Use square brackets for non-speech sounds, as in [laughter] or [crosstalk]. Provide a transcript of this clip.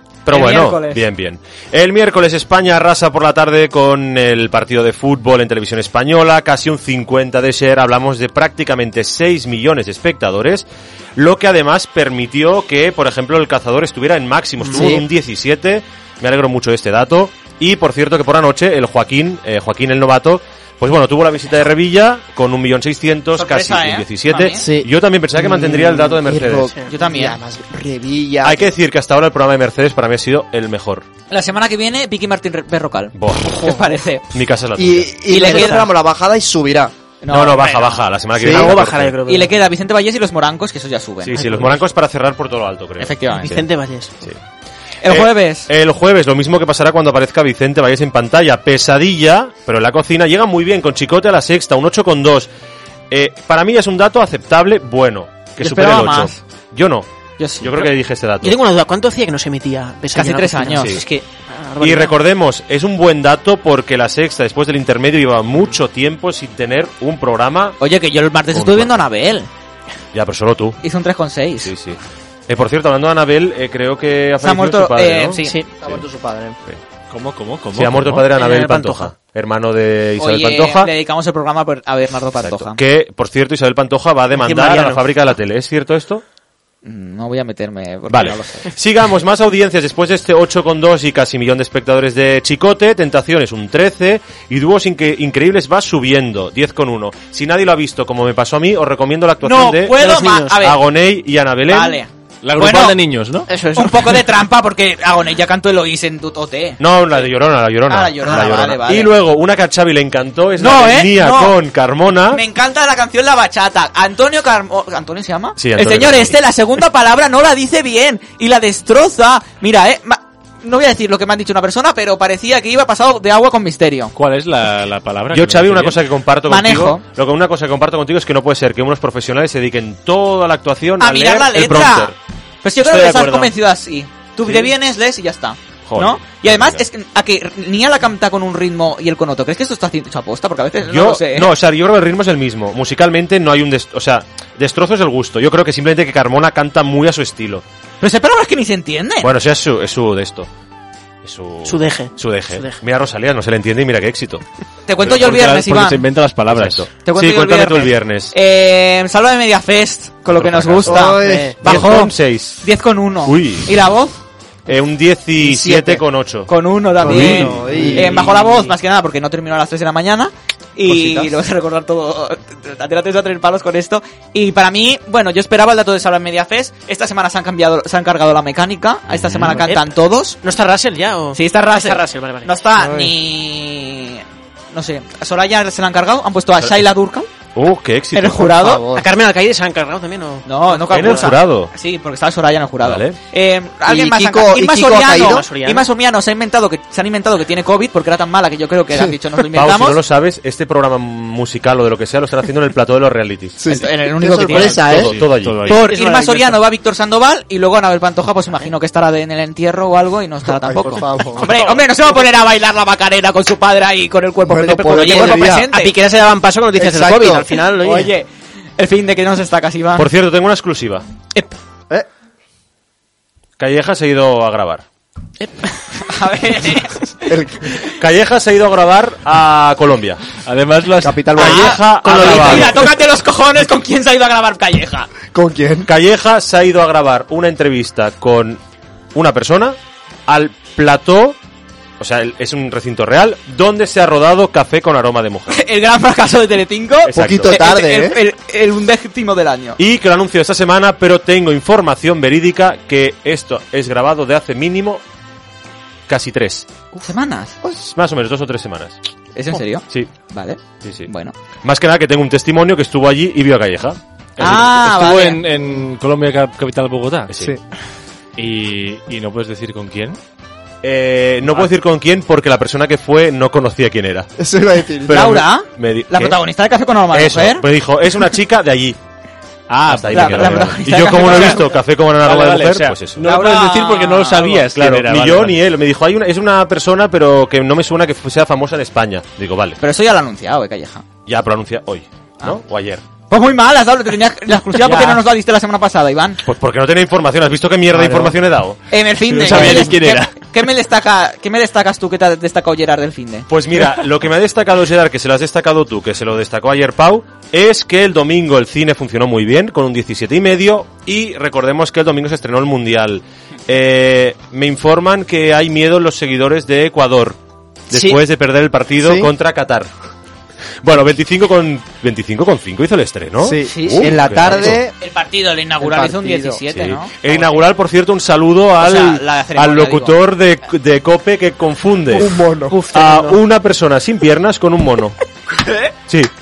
Pero El bueno, miércoles. bien, bien. El miércoles España arrasa por la tarde con el partido de fútbol en televisión española, casi un 50 de share, hablamos de prácticamente 6 millones de espectadores, lo que además permitió que, por ejemplo, el cazador estuviera en máximo, estuvo Sí. en un 17, me alegro mucho de este dato, y por cierto que por anoche el Joaquín, eh, Joaquín el novato, pues bueno, tuvo la visita de Revilla con un millón seiscientos, casi Sorpresa, ¿eh? un 17. También. Sí. Mm, Yo también pensaba que mantendría el dato de Y Mercedes. Ro- Yo también. y además, Revilla. Hay que decir que hasta ahora el programa de Mercedes para mí ha sido el mejor. [laughs] La semana que viene, Vicky Martín Re- Berrocal. Buah. ¿Qué os parece? Mi casa es la Y, tuya. y Y le le queda- quedamos la bajada y subirá. No, no, baja, hombre, baja. La semana que Sí, viene. algo corta. bajará, yo creo. Y le queda Vicente Vallés y los morancos, que eso ya suben. Sí, sí, los morancos para cerrar por todo lo alto, creo. Efectivamente. Vicente Vallés. El Eh, jueves. El jueves, lo mismo que pasará cuando aparezca Vicente Valles en pantalla. Pesadilla, pero en la cocina llega muy bien, con Chicote a la sexta, un 8,2. Eh, para mí es un dato aceptable, bueno, que Yo supera el 8. esperaba más. Yo no. yo sí. Yo creo que dije este dato. Yo tengo una duda, ¿cuánto hacía que no se emitía? Pesadilla Casi en la tres cocina? años. Es que. Y barbaridad. recordemos, es un buen dato porque la sexta, después del intermedio, lleva mucho tiempo sin tener un programa. Oye, que yo el martes Un estuve cuarto. viendo a Anabel. Ya, pero solo tú. Hizo un 3,6. Sí, sí. Eh, por cierto, hablando de Anabel, eh, creo que ha Se ha fallecido muerto. su padre, eh, ¿no? sí. Ha muerto su padre. ¿Cómo, cómo, cómo? Sí, ha muerto el cómo? padre de Anabel Anabel Pantoja, Pantoja. hermano de Isabel Oye, Pantoja. le dedicamos el programa por- a Bernardo Exacto. Pantoja. Que, por cierto, Isabel Pantoja va a demandar a la Mariano. fábrica de la tele. ¿Es cierto esto? Mm, No voy a meterme. Porque Vale. no lo sé. Sigamos, más audiencias después de este 8,2 y casi millón de espectadores de Chicote. Tentaciones, un 13. Y dúos Inque- increíbles va subiendo, 10,1. Si nadie lo ha visto, como me pasó a mí, os recomiendo la actuación No de puedo los más. niños. A ver. Agoney y Ana Belén. Vale. La grupal Bueno, de niños, eh, ¿no? Eso Un poco de trampa porque Agones ya cantó Eloise en tu OT. No, la de Llorona, la Llorona. Ah, La Llorona, vale, vale. Y luego, una que a Xavi le encantó es No, la de ¿eh? Nia No. con Carmona. Me encanta la canción La Bachata. Antonio Carmo... ¿Antonio se llama? Sí, Antonio. El señor este, la [laughs] segunda palabra no la dice bien y la destroza. Mira, eh, ma- no voy a decir lo que me han dicho una persona, pero parecía que iba pasado de agua con misterio. ¿Cuál es la, la palabra? que Yo, no Xavi, sé una bien? cosa que comparto Manejo. contigo. Lo que una cosa que comparto contigo es que no puede ser que unos profesionales se dediquen toda la actuación A a, mirar leer la el letra. prompter. Pues yo creo Estoy de que estás acuerdo. convencido así. Tú Sí. te vienes, lees y ya está. Joder, ¿No? Y además, mira. es que, a que Nia la canta con un ritmo y el con otro. ¿Crees que esto está haciendo hecho aposta? Porque a veces Yo, [laughs] no lo sé. ¿eh? no, o sea, yo creo que el ritmo es el mismo. Musicalmente no hay un... des- o sea, destrozo es el gusto. Yo creo que simplemente que Carmona canta muy a su estilo. Pero hay palabras que ni se entienden. Bueno, o sea, es su, es su de esto. Es su... Su deje. Su deje. Su deje. Mira a Rosalía, no se le entiende y mira qué éxito. te cuento Pero yo porque el la- viernes, porque Iván. se inventan las palabras. Exacto. Te cuento sí, yo el cuéntame tú el viernes. viernes. Eh, Salva de Media Fest, con lo que nos gusta. Ay. Eh, Bajó. 6. 10 con 1. Uy. ¿Y la voz? Eh, un 17 con 8. Con 1 también. uno, y- Eh, bajó la voz, más que nada, porque no terminó a las 3 de la mañana. Y Cositas. lo vas a recordar todo. [laughs] Te la tienes a tres palos con esto. Y para mí, bueno, yo esperaba el dato de Salva de Media Fest. Esta semana se han cambiado, se han cargado la mecánica. Esta semana cantan todos. ¿No está Russell ya? O... Sí, está Russell. Está Russell, vale, vale. No está Ay. ni. No sé. A Soraya se la han cargado. Han puesto a Shaila Durkan Uh, qué éxito. en el jurado. favor. ¿A Carmen Alcaide se han cargado también o...? No, no En el calcula. jurado. Sí, porque estaba Soraya en el jurado. Vale. Eh, alguien ¿Y más. Kiko- acá. y Inma Kiko ha Soriano, caído? Soriano. Inma Soriano se ha inventado que se han inventado que tiene COVID porque era tan mala que yo creo que han dicho nos lo Pau, si inventamos. no lo sabes, este programa musical o de lo que sea lo están haciendo en el plató de los realities. en el único Qué que tiene. sorpresa, Todo, ¿eh? todo allí. Todo ahí. Por Es Irma maravilloso. Soriano va Víctor Sandoval y luego Anabel Pantoja, pues imagino que estará de- en el entierro o algo y no estará Ay, tampoco. por favor. Hombre, hombre, no se va a poner a bailar la macarena con su padre ahí con el cuerpo, Bueno, presente, por porque el otro cuerpo día. presente. A Piquera se daban paso con noticias Exacto. del COVID. Al final, oye. Oye, el fin de que nos está casi va. Por cierto, tengo una exclusiva. ¿Eh? Callejas se ha ido a grabar. [laughs] A ver. [laughs] El Callejas se ha ido a grabar a Colombia. Ah, Además, las, Ah. capital Vallejo. Calleja con ha grabado. Mira, tócate los cojones con quién se ha ido a grabar Calleja. ¿Con quién? Calleja se ha ido a grabar una entrevista con una persona al plató, o sea, el- es un recinto real, donde se ha rodado Café con aroma de mujer. El gran fracaso de Telecinco. Exacto. Poquito tarde, el, ¿eh? el- el- el undécimo del año. Y que lo anuncio esta semana, pero tengo información verídica que esto es grabado de hace mínimo casi tres, ¿Semanas? Pues más o menos dos o tres semanas. ¿Es en serio? Sí, Vale. sí, sí. Bueno. Más que nada que tengo un testimonio que estuvo allí y vio a Calleja. Ah, estuvo vale. en, en Colombia cap- capital Bogotá. Sí. Y, y no puedes decir con quién. Eh, no puedo decir con quién porque la persona que fue no conocía quién era. [laughs] Eso iba a decir. Pero Ah, Laura, me- me di- la ¿Qué? protagonista de Café con Norma Eso, Mujer. pero dijo, es una chica [laughs] de allí. Ah, hasta ahí la- me quedo la yo. protagonista Y de yo Café como no he con visto Café con una Vale, aroma de vale, mujer, o sea, pues eso. No lo puedes decir porque no lo sabías. Claro, quién era, ni vale, yo vale. ni él. Me dijo, hay una, es una persona, pero que no me suena que fu- sea famosa en España. Digo, vale, Pero eso ya lo ha anunciado, eh, Calleja. ya, pero anuncia hoy, ¿no? Ah. O ayer. Pues muy mal, has dado te tenías la exclusiva Ya. porque no nos la diste la semana pasada, Iván. Eh, Pues porque no tenía información. ¿Has visto qué mierda de información he dado? En el fin de. No sabía ¿qué ni me- quién qué- era. ¿Qué me destaca, qué me destacas tú que te ha destacado Gerard del fin de? Pues [laughs] mira, lo que me ha destacado Gerard, que se lo has destacado tú, que se lo destacó ayer Pau, es que el domingo el cine funcionó muy bien, con un 17 y medio, y recordemos que el domingo se estrenó el Mundial. Eh, me informan que hay miedo en los seguidores de Ecuador, después de perder el partido Sí. contra Qatar. Bueno, 25 con, 25 con 5 hizo el estreno. Sí. Sí, sí. en la Uh, qué tarde. El partido, el inaugural El hizo un partido, 17, Sí. ¿no? E inaugural, por cierto, un saludo al, sea, la ceremonia, al locutor de, de Cope que confunde Un mono. a una persona sin piernas con un mono. Sí.